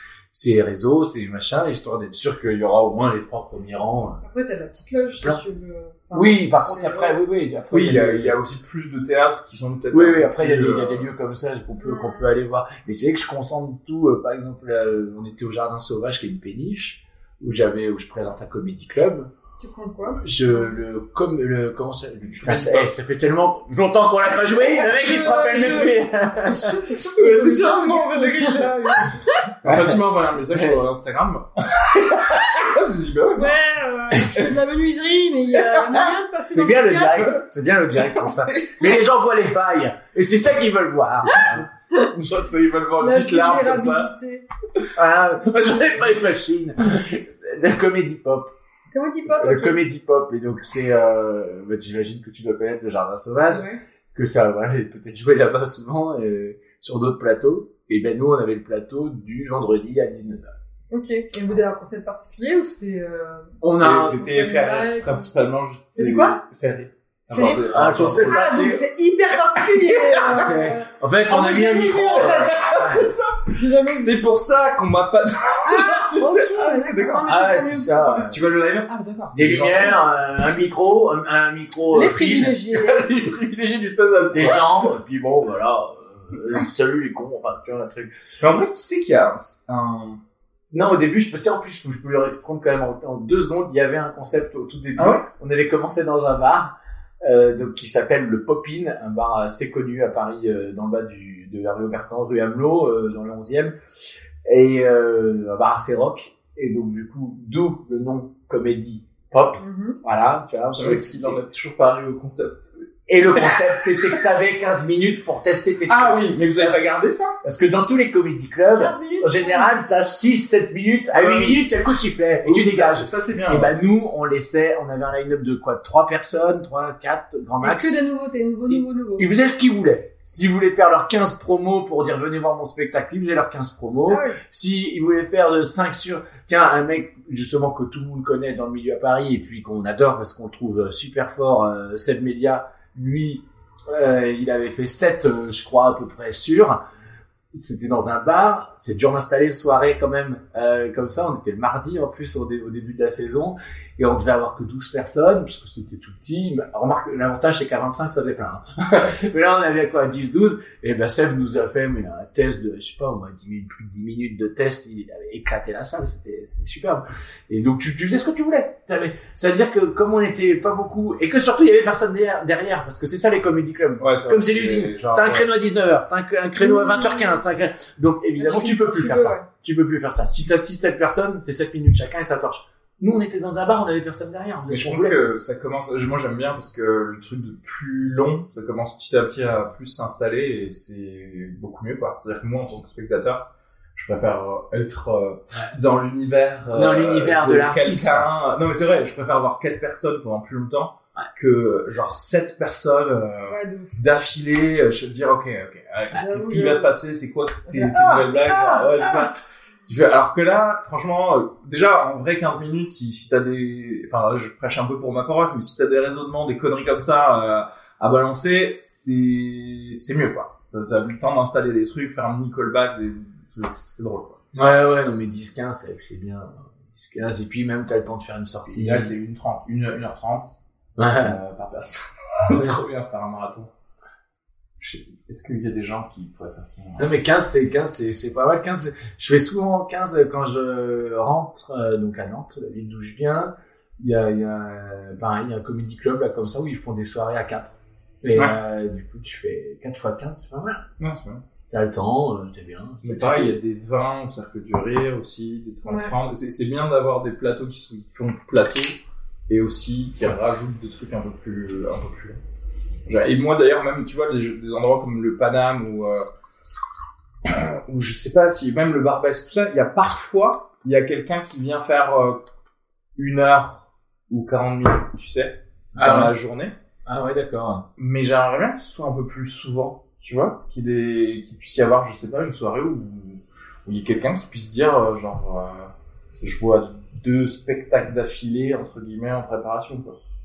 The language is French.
ces réseaux, ces machins, histoire d'être sûr qu'il y aura au moins les trois premiers rangs. Après, t'as la petite loge, si Plein. tu veux. Enfin, Oui, par Ah, c'est- contre, après, oui, oui, après, Oui, il y, a, il y a aussi plus de théâtres qui sont peut-être. oui, un oui, peu après, il y, a des- plus, il y a des euh, lieux comme ça qu'on peut, qu'on peut aller voir. Mais c'est vrai que je concentre tout. euh, par exemple, là, euh, on était au Jardin Sauvage, qui est une péniche, où j'avais, où je présente un comédie club. Tu prends quoi Je, le, comme, le, comment ça, le- putain, sais ça, pas. eh, ça fait tellement longtemps qu'on l'a pas joué, le mec, il se rappelle même plus. T'es sûr t'es sûr qu'il y a Euh, des T'es sûr gens- Non, Valérie, il est là. Ah, En fait, tu m'as envoyé un message sur Instagram. Je dis, bah ouais. Ouais, euh, je fais de la menuiserie, mais il y a moyen de passer C'est dans bien le podcast. direct, c'est bien le direct pour ça. Mais les gens voient les failles, et c'est ça qu'ils veulent voir. Genre, tu sais, ils veulent voir une La petite larme comme ça. vulnérabilité. Voilà, je n'ai ah, pas les machines. La comédie pop, Comment tu pas le comédie pop, et donc c'est, euh, bah, j'imagine que tu dois connaître le Jardin Sauvage, que ça, voilà, et peut-être jouer là-bas souvent, euh, sur d'autres plateaux. Et ben nous, on avait le plateau du vendredi à 19h. Ok. Et vous avez un concept particulier ou c'était euh, On C'est- a C'était Ferré, principalement. je- C'était quoi Ferré. Ferré Avoir de- un concept Ah, donc particulier. c'est hyper particulier. euh, C'est- En fait, on a mis un Enregistré, micro. C'est ça. J'ai jamais vu. C'est pour ça qu'on m'a pas. Tu sais. Ok, Ah, mais c'est d'accord. d'accord. Ah, c'est ça. ouais. Tu vois le live Ah, d'accord. Des c'est genre- lumières, euh, un micro, un, un micro. Les euh, fil. privilégiés. Les privilégiés du stand-up. des gens, et puis bon, voilà, euh, salut les cons, enfin, tu vois, un truc. Mais en vrai, qui c'est qu'il y a un- un. Non, au début, je pensais, en plus, je peux le répondre quand même en, en deux secondes, il y avait un concept au tout début. Ah ouais On avait commencé dans un bar, euh, donc, qui s'appelle le Popin, un bar assez connu à Paris, euh, dans le bas du, de la rue Bertrand, rue Hamelot, euh, dans le 11e. Et, euh, un bar assez rock. Et donc, du coup, d'où le nom comédie pop. Mhm. Voilà, tu vois. J'avais ce qu'il en a toujours parlé au concept. Et le concept, c'était que t'avais 15 minutes pour tester tes Ah trucs. oui, mais vous avez regardé ça Parce que dans tous les comédie clubs, 15 minutes. En général, t'as 6, 7 minutes. À 8 Ouais. minutes, c'est le coup de sifflet. Et tu Oui, ça, dégages. Ça, c'est bien. Et bah, nous, on laissait, on avait un line-up de quoi? 3 personnes, 3, 4, grand Et max. que des nouveautés, nouveau, nouveau, nouveau. Ils faisaient ce qu'ils voulaient. S'ils voulaient faire leurs 15 promos pour dire venez voir mon spectacle, ils faisaient leurs 15 promos. Ah ouais. S'ils voulaient faire de 5 sur, tiens, un mec, justement, que tout le monde connaît dans le milieu à Paris et puis qu'on adore parce qu'on le trouve euh, super fort, euh, Seb euh, Melia, lui, euh, il avait fait 7, je crois, à peu près sûr. c'était dans un bar, c'est dur d'installer une soirée quand même euh, comme ça. On était le mardi en plus au, dé- au début de la saison et on devait avoir que 12 personnes parce que c'était tout petit. Mais Remarque, l'avantage c'est qu'à 25 ça faisait plein. hein. mais là on avait quoi 10-12 et ben Seb nous a fait mais, un test de, je sais pas, au moins 10 minutes, plus de 10 minutes de test. Il avait éclaté la salle, c'était c'était superbe. Et donc tu, tu faisais ce que tu voulais. T'avais- Ça veut dire que comme on n'était pas beaucoup et que surtout il y avait personne derrière, derrière parce que c'est ça les comedy clubs. Ouais, ça, Comme c'est l'usine. genre, T'as un ouais. créneau à 19h, t'as un, cr- un créneau à 20h15, t'as un cré- Donc évidemment, Mmh. tu peux plus faire ça. Tu peux plus faire ça. Si t'as 6-7 personnes, c'est 7 minutes chacun et ça torche. Nous, on était dans un bar, on avait personne derrière. on Mais je faisait hein, pense ce qu'on voulait. que ça commence. Moi, j'aime bien parce que le truc de plus long, ça commence petit à petit à plus s'installer et c'est beaucoup mieux, quoi. C'est-à-dire que moi, en tant que spectateur, je préfère euh, être euh, dans l'univers euh, Dans l'univers de l'artiste. quelqu'un. Non, mais c'est vrai. Je préfère avoir quatre personnes pendant plus longtemps Ouais. que genre sept personnes. euh, Ouais, de ouf. d'affilée, euh, je vais te dire, ok, ok, allez, Ah, qu'est-ce oui, qui oui. va se passer, c'est quoi tes, tes nouvelles blagues, ouais, c'est ça. Tu fais- alors que là, franchement, euh, déjà, en vrai, 15 minutes, si, si t'as des, enfin, là, je prêche un peu pour ma paroisse, mais si t'as des raisonnements, des conneries comme ça, euh, à balancer, c'est, c'est mieux, quoi. T'as t'as le temps d'installer des trucs, faire un mini callback, des- c'est- c'est drôle, quoi. Ouais, ouais, non, mais 10-15, c'est- c'est bien. 10-15, et puis même, t'as le temps de faire une sortie. L'idéal, c'est 1h30, 1h30, Ouais. euh, par personne. Trop bien faire un marathon. Je sais- Est-ce qu'il y a des gens qui pourraient faire ça? Non mais 15 c'est 15 c'est c'est pas mal 15 c'est- je fais souvent 15 euh, quand je rentre euh, donc à Nantes la ville d'où je viens il y a il y a euh, pareil il y a un comedy club là comme ça où ils font des soirées à 4 et Ouais. euh, du coup tu fais 4 fois 15 c'est pas mal Non, c'est vrai. t'as le temps euh, t'es bien Mais pareil, il y a des vins au cercle du rire aussi, des 30 Ouais. C'est c'est bien d'avoir des plateaux qui, sont- qui font plateau et aussi qui rajoutent des trucs un peu plus, un peu plus. longs. Genre, Et moi d'ailleurs même, tu vois, des, des endroits comme le Paname ou euh, euh, ou je sais pas si même le Barbès tout ça, il y a parfois il y a quelqu'un qui vient faire euh, une heure ou 40 minutes, tu sais, dans Ah ouais. la journée ah ouais d'accord mais j'aimerais bien que ce soit un peu plus souvent, tu vois, qu'il y ait des- qu'il puisse y avoir, je sais pas, une soirée où, où il y ait quelqu'un qui puisse dire, euh, genre, euh, je vois deux spectacles d'affilée, entre guillemets, en préparation, quoi.